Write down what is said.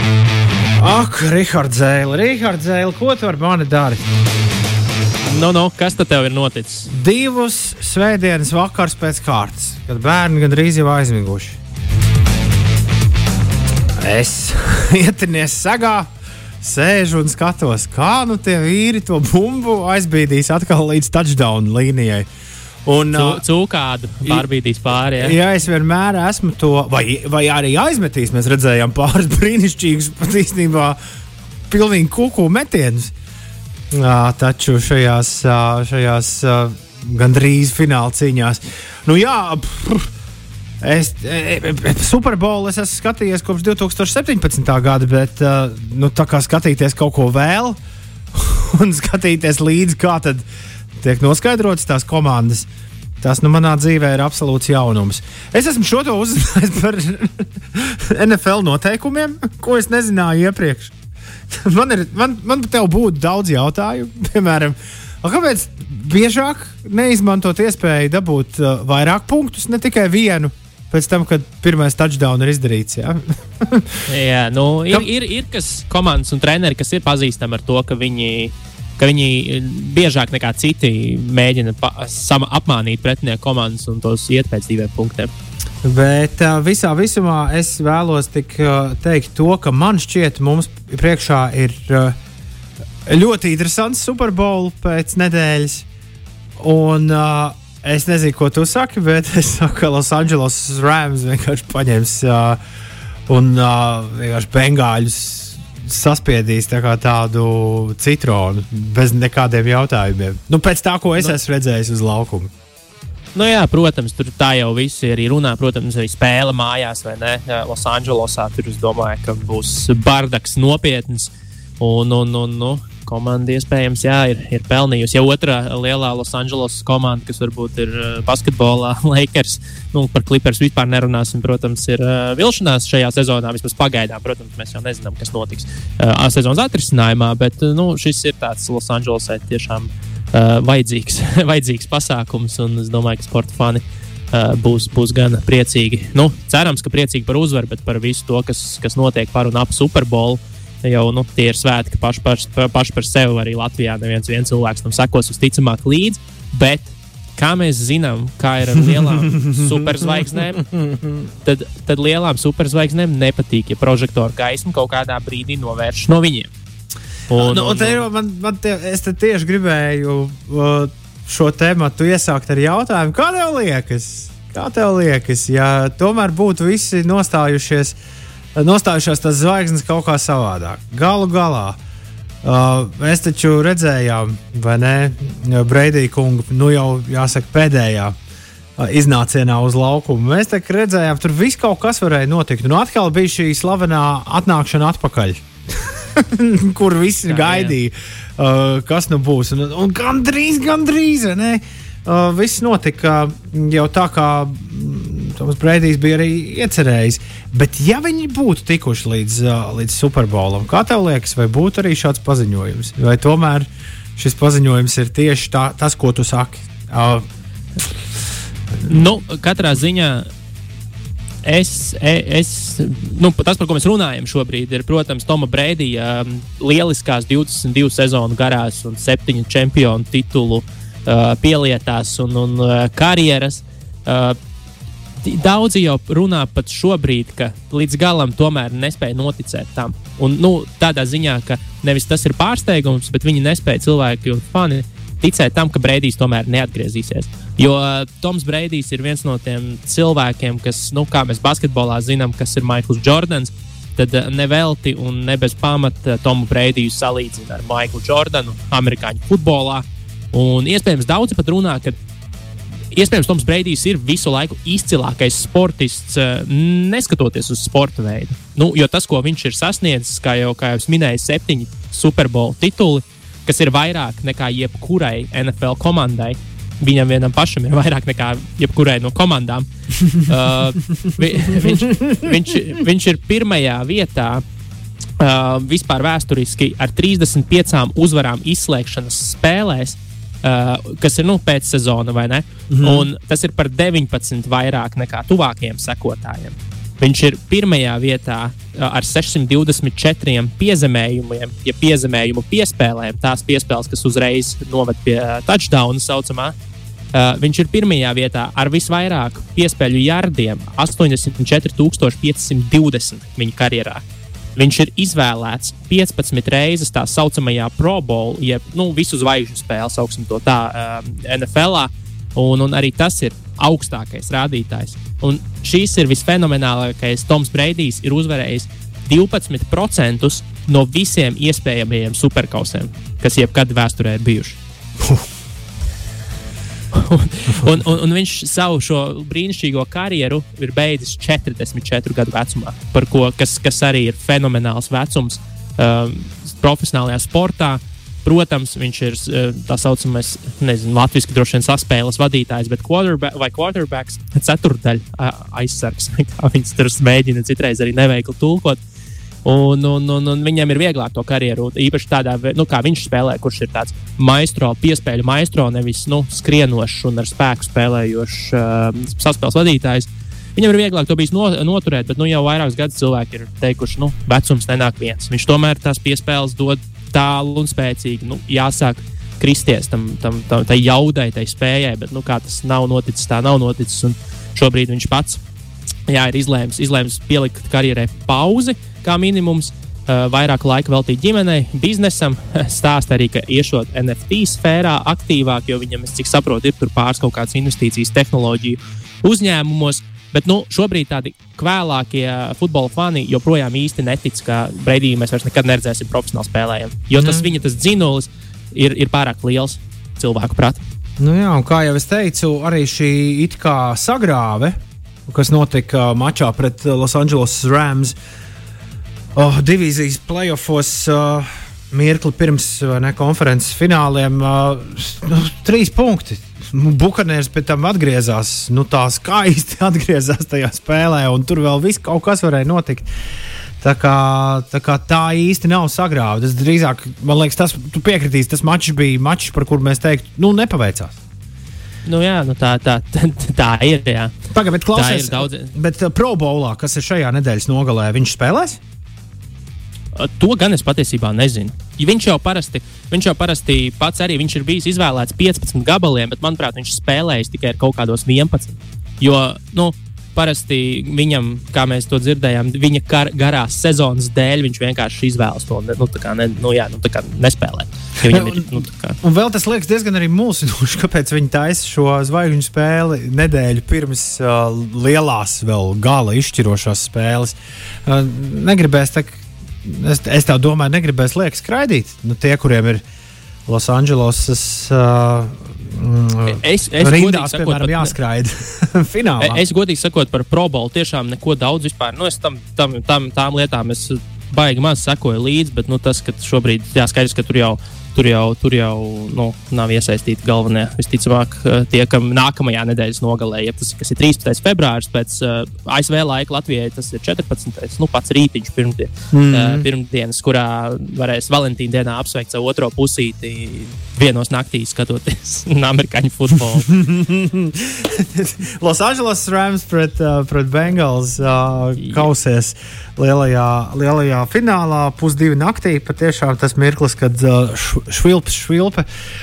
Ak, Rihards Zēle, Rihards Zēle, ko tu ar mani dari? Nu, nu, kas tad tev ir noticis? Divus svētdienas vakars pēc kārtas, kad bērni gandrīz jau aizmiguši. Es ietinies sagā, sēžu un skatos, kā nu tie vīri to bumbu aizbīdīs atkal līdz touchdown līnijai. Un, Cūkādu pārbīdīs pāri. Ja? Ja es vienmēr esmu to, vai, vai arī aizmetīs, mēs redzējām pāris brīnišķīgus, pat īstenībā pilnīgi kuku metienus. Jā, taču šajās, šajās gandrīz fināla cīņās. Nu, jā, pff, es e, e, Superbolu es esmu skatījies kopš 2017. gada, bet nu, tā kā skatīties kaut ko vēl un skatīties līdzi, kā tad tiek noskaidrotas tās komandas. Tas nu, manā dzīvē ir absolūts jaunums. Es esmu šo to uzzinājis par NFL noteikumiem, ko es nezināju iepriekš. Man, ir, man, man te būtu daudz jautājumu. Piemēram, kāpēc biežāk neizmantot iespēju dabūt uh, vairāk punktus, ne tikai vienu, pēc tam, kad pirmais touchdown ir izdarīts? Ja? Jā, nu, ir, ir, ir kas komandas un treneri, kas ir pazīstami ar to, ka viņi, ka viņi biežāk nekā citi mēģina apmānīt pretinieku komandas un tos iet pēc diviem punktiem. Bet uh, visā visumā es vēlos tik, uh, teikt to, ka man šķiet, mums priekšā ir uh, ļoti interesants Superbowl pēc nedēļas. Un uh, es nezinu, ko tu saki, bet es saku, ka Los Angeles Rams vienkārši paņems uh, un uh, vienkārši bengāļus saspiedīs tā tādu citronu bez nekādiem jautājumiem. Nu, pēc tā, ko es esmu redzējis uz laukuma. Nu, jā, protams, tur tā jau viss ir arī runā. Protams, arī spēle mājās, vai ne? Losandželosā tur es domāju, ka būs bardaks nopietns. Un, un, un nu, komanda iespējams jā, ir, ir pelnījusi. Ja otrā lielā Losandželosas komanda, kas varbūt ir uh, basketbolā, Lakers, nu, par Clippers vispār nerunāsim, protams, ir uh, vilšanās šajā sezonā. Vismaz pagaidām, protams, mēs jau nezinām, kas notiks uh, sezonas atrisinājumā, bet uh, nu, šis ir tāds Losandželosai tiešām uh, vajadzīgs, vajadzīgs pasākums, un es domāju, ka sporta fani uh, būs, būs gan priecīgi. Nu, cerams, ka priecīgi par uzvaru, bet par visu to, kas, kas notiek par un ap Superbolu. Jau nu, tie ir svētki paši, paši, paši par sevi. Arī Latvijā neviens viens cilvēks tam sekos visticamāk līdzi. Bet, kā mēs zinām, kā ir ar lielām superzvaigznēm, tad, tad lielām superzvaigznēm nepatīk, ja prožektora gaisma kaut kādā brīdī novērš no viņiem. Un, nu, un te, ir- man, man te, es tieši gribēju uh, šo tēmu iesākt ar jautājumu, kā tev liekas? Kā tev liekas, ja tomēr būtu visi nostājušies, nostājušās tas zvaigznes kaut kā savādāk? Galu galā. Uh, mēs taču redzējām, vai ne, Breidija kungu, nu jau jāsaka, pēdējā uh, iznācienā uz laukumu. Mēs tā redzējām, tur viss kaut kas varēja notikt. Un atkal bija šī slavenā atnākšana atpakaļ. kur visi Jā, gaidīja, uh, kas nu būs. Un, un gandrīz, gandrīz, ne? Uh, viss notika jau tā, kā Toms Brīsīs bija arī iecerējis. Bet, ja viņi būtu tikuši līdz, līdz Superbolam, kā tev liekas, vai būtu arī šāds paziņojums? Vai tomēr šis paziņojums ir tieši tā, tas, ko tu saki? Uh, Nu, katrā ziņā es, e- es, nu, tas, par ko mēs runājam šobrīd, ir, protams, Toma Brīdija um, lieliskās 22 sezonu garās un 7 čempionu titulu uh, pielietās un, un uh, karjeras. Uh, Daudzi jau runā pat šobrīd, ka līdz galam tomēr nespēja noticēt tam. Un, nu, tādā ziņā, ka nevis tas ir pārsteigums, bet viņi nespēja cilvēki fani ticēt tam, ka Breidijs tomēr neatgriezīsies. Jo uh, Toms Breidijs ir viens no tiem cilvēkiem, kas, nu, kā mēs basketbolā zinām, kas ir Maikls Jordans. Tad uh, nevelti un ne bez pamata Tomu Breidiju salīdzina ar Maiklu Jordanu amerikāņu futbolā. Un iespējams daudzi pat runā, ka iespējams Toms Breidijs ir visu laiku izcilākais sportists, eh, neskatoties uz sporta veidu. Nu, jo tas, ko viņš ir sasniedzis, kā jau, kā jau minēju, septiņi Superbowl tituli, kas ir vairāk nekā jebkurai NFL komandai. Viņam vienam pašam ir vairāk nekā jebkurai no komandām. uh, vi, viņš, viņš, viņš ir pirmajā vietā uh, vispār vēsturiski ar 35 uzvarām izslēgšanas spēlēs uh, kas ir nu, pēcsezona, vai ne? Mm -hmm. Un tas ir par 19 vairāk nekā tuvākajiem sekotājiem. Viņš ir pirmajā vietā uh, ar 624 piezemējumiem, ja piezemējumu piespēlēm, tās piespēles, kas uzreiz noved pie uh, touchdowna saucamā. Uh, viņš ir pirmajā vietā ar visvairāk piespēļu jardiem - 84,520 viņa karjerā. Viņš ir izvēlēts 15 reizes tā saucamajā Pro Bowl, jeb nu, visu zvaigžņu spēli, sauksim to tā, uh, NFL. Un, un arī tas ir augstākais rādītājs. Un šīs ir visfenomenālākais. Toms Breidijs ir uzvarējis 12% no visiem iespējamajiem superkausiem, kas jebkad vēsturē ir bijuši. Un, un, un, viņš savu šo brīnišķīgo karjeru ir beidzis 44 gadu vecumā, ko, kas, kas arī ir fenomenāls vecums um, profesionālajā sportā. Protams, viņš ir uh, tā saucamais, nezinu, latviešu droši vien saspēles vadītājs, bet quarterback vai quarterbacks ceturdaļa aizsargs. Kā viņš tur mēģina citreiz arī neveikli tulkot. Un, un, un, un viņam ir vieglāk to karjeru. Īpaši tādā nu, kā viņš spēlē, kurš ir tāds maistro, piespēļu maistro, nevis nu, skrienošs un ar spēku spēlējošs uh, saspēles vadītājs. Viņam ir vieglāk to bijis no, noturēt, bet nu, jau vairākus gadus cilvēki ir teikuši, ka nu, vecums nenāk viens. Viņš tomēr tās piespēles dod tālu un spēcīgi. Nu, jāsāk kristies tam, tam, tam tai jaudai, tai spējai, bet nu, kā tas nav noticis, tā nav noticis. Un šobrīd viņš pats jā, ir izlēmis, izlēmis pielikt karjerai pauzi kā minimums. Vairāk laika veltīt ģimenei, biznesam. Stāsta arī, ka iešot NFT sfērā aktīvāk, jo viņam, cik saprotu, ir pāris kaut kādas investīcijas tehnoloģiju uzņēmumos. Bet nu, šobrīd tādi kvēlākie futbola fani joprojām īsti netic, ka Breidiju mēs vairs nekad neredzēsim profesionāli spēlējam. Jo tas mm. viņa tas dzinulis ir, ir pārāk liels cilvēku prātā. Nu jā, kā jau es teicu, arī šī it kā sagrāve, kas notika mačā pret Los Angeles Rams, oh, divīzijas playoffs. Uh, Mirkli pirms ne, konferences fināliem, uh, nu, trīs punkti. Bukanērs pēc tam atgriezās, nu tā skaisti atgriezās tajā spēlē, un tur vēl viss kaut kas varēja notikt. Tā kā, tā kā tā īsti nav sagrāvta. Tas drīzāk, man liekas, tas piekritīs. Tas mačs bija mačs, par kuru mēs teiktu, nu, nepaveicās. Nu, jā, nu tā, tā, tā, ir. Pagaidiet, bet klausies, daudz... bet uh, Pro Bowlā, kas ir šajā nedēļas nogalē, viņš spēlēs? To gan es patiesībā nezinu. Viņš, jau parasti, viņš jau parasti pats arī ir bijis izvēlēts 15 gabaliem, bet manuprāt, viņš spēlējis tikai ar kaut kādos 11. Jo, nu, parasti viņam, kā mēs to dzirdējām, viņa kar, garās sezonas dēļ viņš vienkārši izvēlas to nu, ne, nu, jā, nu, nespēlēt. Ir, nu. Un vēl tas liekas diezgan arī mulsinoši, kāpēc viņi taisa šo zvaigžņu spēli nedēļu pirms uh, lielās, vēl gala izšķirošās spēles. Uh, negribēs tā es, es tā domāju, negribēs liekas skraidīt. Nu, tie, kuriem ir Losandželosas. Uh, es es rindās, piemēram, sakot, jāskraida finālā. Es godīgi sakot par probolu, tiešām neko daudz vispār. Nu, es tam, tam, tam, tām lietām es baigi maz sekoju līdzi, bet nu, tas, ka šobrīd jāskaidrs, ka tur jau ir tur jau, tur jau nu, nav iesaistīti galvenie. Visticamāk, eh, tie, kam nākamajā nedēļas nogalē, ja tas ir 13. februāris, pēc uh, eh, ASV laika Latvijai tas ir 14. Nu, pats rītiņš pirmdien, mm -hmm. uh, pirmdienas, kurā varēs Valentīna dienā apsveikt savu otro pusīti vienos naktīs, skatoties amerikāņu futbolu. Los Angeles Rams pret, uh, pret Bengals uh, kausies lielajā, lielajā finālā, pusdivi naktī. Patiešām tas mirklis, kad uh, švilps, švilpe.